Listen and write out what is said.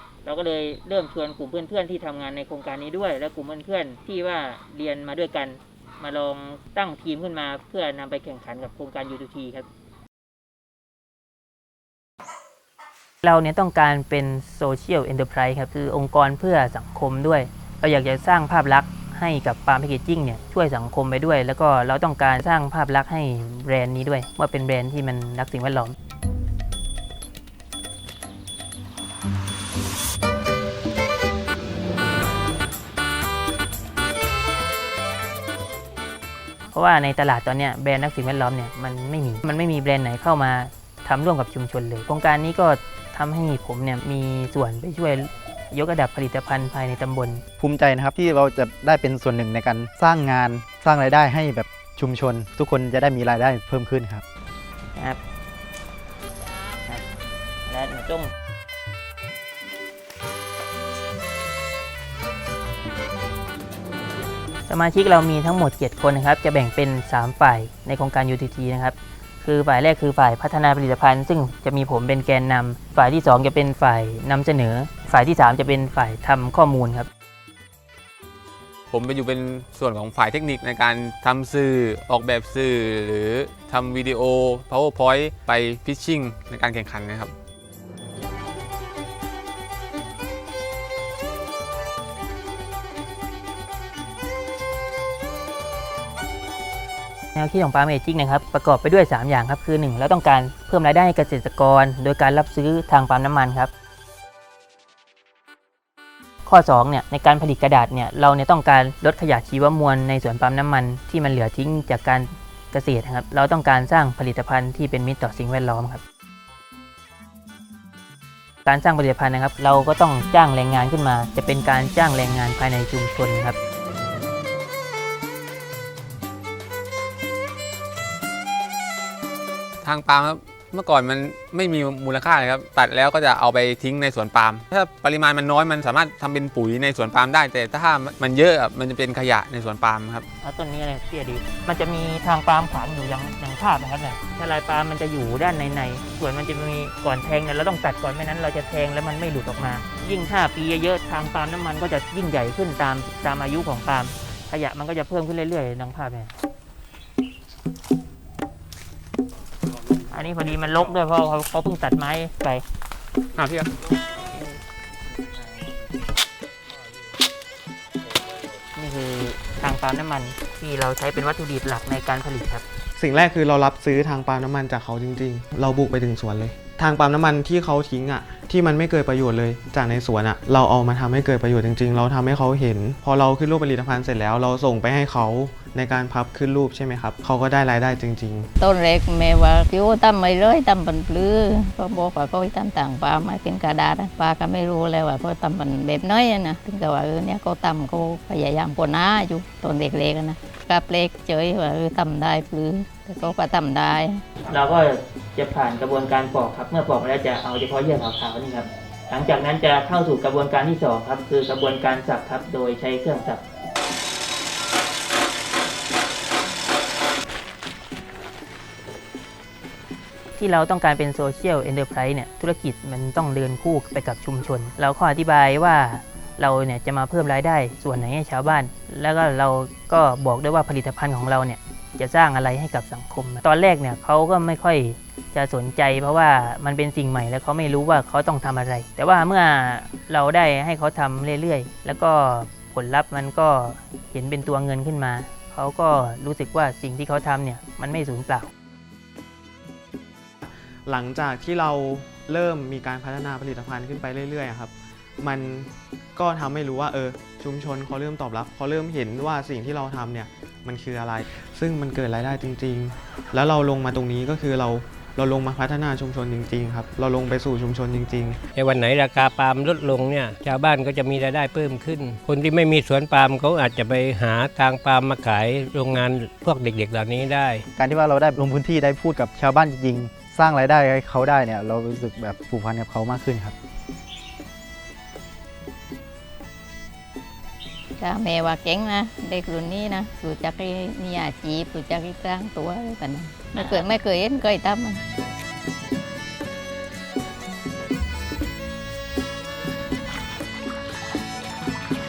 เราก็เลยเริ่มชวนกลุ่มเพื่อนๆที่ทำงานในโครงการนี้ด้วย และกลุ่มเพื่อนๆที่ว่าเรียนมาด้วยกัน มาลองตั้งทีมขึ้นมาเพื่อนำไปแข่งขันกับโครงการ U2T ครับ เราเนี่ยต้องการเป็นโซเชียลเอ็นเตอร์ไพรส์ครับคือองค์กรเพื่อสังคมด้วย เราอยากจะสร้างภาพลักษณ์ให้กับปาล์มแพคเกจิ้งเนี่ยช่วยสังคมไปด้วย แล้วก็เราต้องการสร้างภาพลักษณ์ให้แบรนด์นี้ด้วย ว่าเป็นแบรนด์ที่มันรักสิ่งแวดล้อมเพราะว่าในตลาดตอนเนี้ยแบรนด์นักสิ่งแวดล้อมเนี่ยมันไม่มีมันไม่มีแบรนด์ไหนเข้ามาทำร่วมกับชุมชนเลยโครงการนี้ก็ ทำให้ผมเนี่ยมีส่วนไปช่วยยกระดับผลิตภัณฑ์ภายในตำบล ภูมิใจนะครับที่เราจะได้เป็นส่วนหนึ่งในการสร้างงานสร้างรายได้ให้แบบชุมชน ทุกคนจะได้มีรายได้เพิ่มขึ้นครับนะครับครับและหนูจงสมาชิกเรามีทั้งหมด 7 คนนะครับ จะแบ่งเป็น 3 ฝ่ายในโครงการ UTT นะครับ คือฝ่ายแรกคือฝ่ายพัฒนาผลิตภัณฑ์ ซึ่งจะมีผมเป็นแกนนำฝ่ายที่ 2 จะเป็นฝ่ายนำเสนอ ฝ่ายที่ 3 จะเป็นฝ่ายทำข้อมูลครับ ผมไปอยู่เป็นส่วนของฝ่ายเทคนิคในการทำสื่อออกแบบสื่อ หรือทำวิดีโอ powerpoint ไปพิชชิ่งในการแข่งขันนะครับ แนวคิดของปาล์มเอจิ้งนะครับประกอบไปด้วย 3 อย่างครับคือ 1 เราต้องการเพิ่มรายได้ให้เกษตรกร โดยการรับซื้อทางปาล์มน้ำมันครับ ข้อ2เนี่ยในการผลิตกระดาษเนี่ยเราเนี่ยต้องการลดขยะชีวมวลในสวนปาล์มน้ำมัน ที่มันเหลือทิ้งจากการเกษตรนะครับเราต้องการสร้างผลิตภัณฑ์ที่เป็นมิตรต่อสิ่งแวดล้อมครับการสร้างผลิตภัณฑ์นะครับ เราก็ต้องจ้างแรงงานขึ้นมา จะเป็นการจ้างแรงงานภายในชุมชนครับางปาล์มครับเมื่อก่อนมันไม่มีมูลค่าเลยครับตัดแล้วก็จะเอาไปทิ้งในสวนปาล์มถ้าปริมาณมันน้อยมันสามารถทำเป็นปุ๋ยในสวนปาล์มได้ แต่ถ้ามันเยอะมันจะเป็นขยะในสวนปาล์มครับเอาต้นนี้อะไรเตี้ยดี มันจะมีทางปาล์มขวางอยู่อย่างอย่างภาพนะครับเนี่ยถ้าลายปาล์มมันจะอยู่ด้านในในๆส่วนมันจะมีก่อนแทงเนี่ยเราต้องตัดก่อนไม่นั้น เราจะแทงแล้วมันไม่หลุดออกมา ยิ่งถ้าปีเยอะๆทางปาล์มน้ำมันก็จะยิ่งใหญ่ขึ้นตามตามอายุของปาล์มขยะมันก็จะเพิ่มขึ้นเรื่อยๆดังภาพเนี่ย นนี้พอดีมันลกด้วยเพราะเขาเขาเพิ่งตัดไม้ไปอ่าพี่ครับนี่คือทางปาล์มน้ำมันที่เราใช้เป็นวัตถุดิบหลักในการผลิตครับ สิ่งแรกคือเรารับซื้อทางปาล์มน้ำมันจากเขาจริง ๆ เราบุกไปถึงสวนเลย ทางปาล์มน้ำมันที่เขาทิ้งอะ ที่มันไม่เกิดประโยชน์เลยจากในสวนอะ เราเอามาทำให้เกิดประโยชน์จริง ๆ เราทำให้เขาเห็น พอเราขึ้นรูปผลิตภัณฑ์เสร็จแล้ว เราส่งไปให้เขา ในการพับขึ้นรูปใช่ไหมครับเขาก็ได้รายได้จริง ๆ ต้นเล็กแม่ว่าคิวทำไม่เลยทำเป็นปลื้อก็บอกว่าเขาทำต่างปลามาเป็นกระดาษอะปลาก็ไม่รู้เลยว่าเขาทำเป็นแบบน้อยอะนะถึงกับว่าเออเนี่ยเขาทำเขาพยายามปนหน้าอยู่ต้นเล็กๆอะนะกับเล็กเจยว่าเออทำได้ปลื้อแต่เขาก็ทำได้ เราก็จะผ่านกระบวนการปอกครับ เมื่อปอกมาแล้วจะเอาเฉพาะเยื่อขาวๆนี่ครับหลังจากนั้นจะเข้าสู่กระบวนการที่สองครับคือกระบวนการสับครับโดยใช้เครื่องสับ ที่เราต้องการเป็นโซเชียลเอ็นเตอร์ไพรส์เนี่ยธุรกิจมันต้องเดินคู่ไปกับชุมชน เราขออธิบายว่าเราเนี่ยจะมาเพิ่มรายได้ส่วนไหนให้ชาวบ้าน แล้วก็เราก็บอกด้วยว่าผลิตภัณฑ์ของเราเนี่ยจะสร้างอะไรให้กับสังคม ตอนแรกเนี่ยเขาก็ไม่ค่อยจะสนใจ เพราะว่ามันเป็นสิ่งใหม่แล้วเขาไม่รู้ว่าเขาต้องทำอะไร แต่ว่าเมื่อเราได้ให้เขาทำเรื่อยๆ แล้วก็ผลลัพธ์มันก็เห็นเป็นตัวเงินขึ้นมา เขาก็รู้สึกว่าสิ่งที่เขาทำเนี่ยมันไม่สูญเปล่า หลังจากที่เราเริ่มมีการพัฒนาผลิตภัณฑ์ขึ้นไปเรื่อยๆอะครับ มันก็ทำให้รู้ว่าเออชุมชนเขาเริ่มตอบรับเขาเริ่มเห็นว่าสิ่งที่เราทำเนี่ยมันคืออะไร ซึ่งมันเกิดรายได้จริง ๆ แล้วเราลงมาตรงนี้ก็คือเราเราลงมาพัฒนาชุมชนจริงๆครับ เราลงไปสู่ชุมชนจริงๆ ในวันไหนราคาปาล์มลดลงเนี่ยชาวบ้านก็จะมีรายได้เพิ่มขึ้น คนที่ไม่มีสวนปาล์มเขาอาจจะไปหาทางปาล์มมาขายโรงงานพวกเด็กๆ เหล่านี้ได้ การที่ว่าเราได้ลงพื้นที่ได้พูดกับชาวบ้านจริงๆ สร้างรายได้ให้เขาได้เนี่ย เรารู้สึกแบบผูกพันกับเขามากขึ้นครับ จ้แม่ว่าเก่งนะเด็กรุ่นนี้นะรู้จักที่มีอาชีพรู้จักที่สร้างตัวอะไรกันไม่เคยไม่เคยเห็นเคยทำม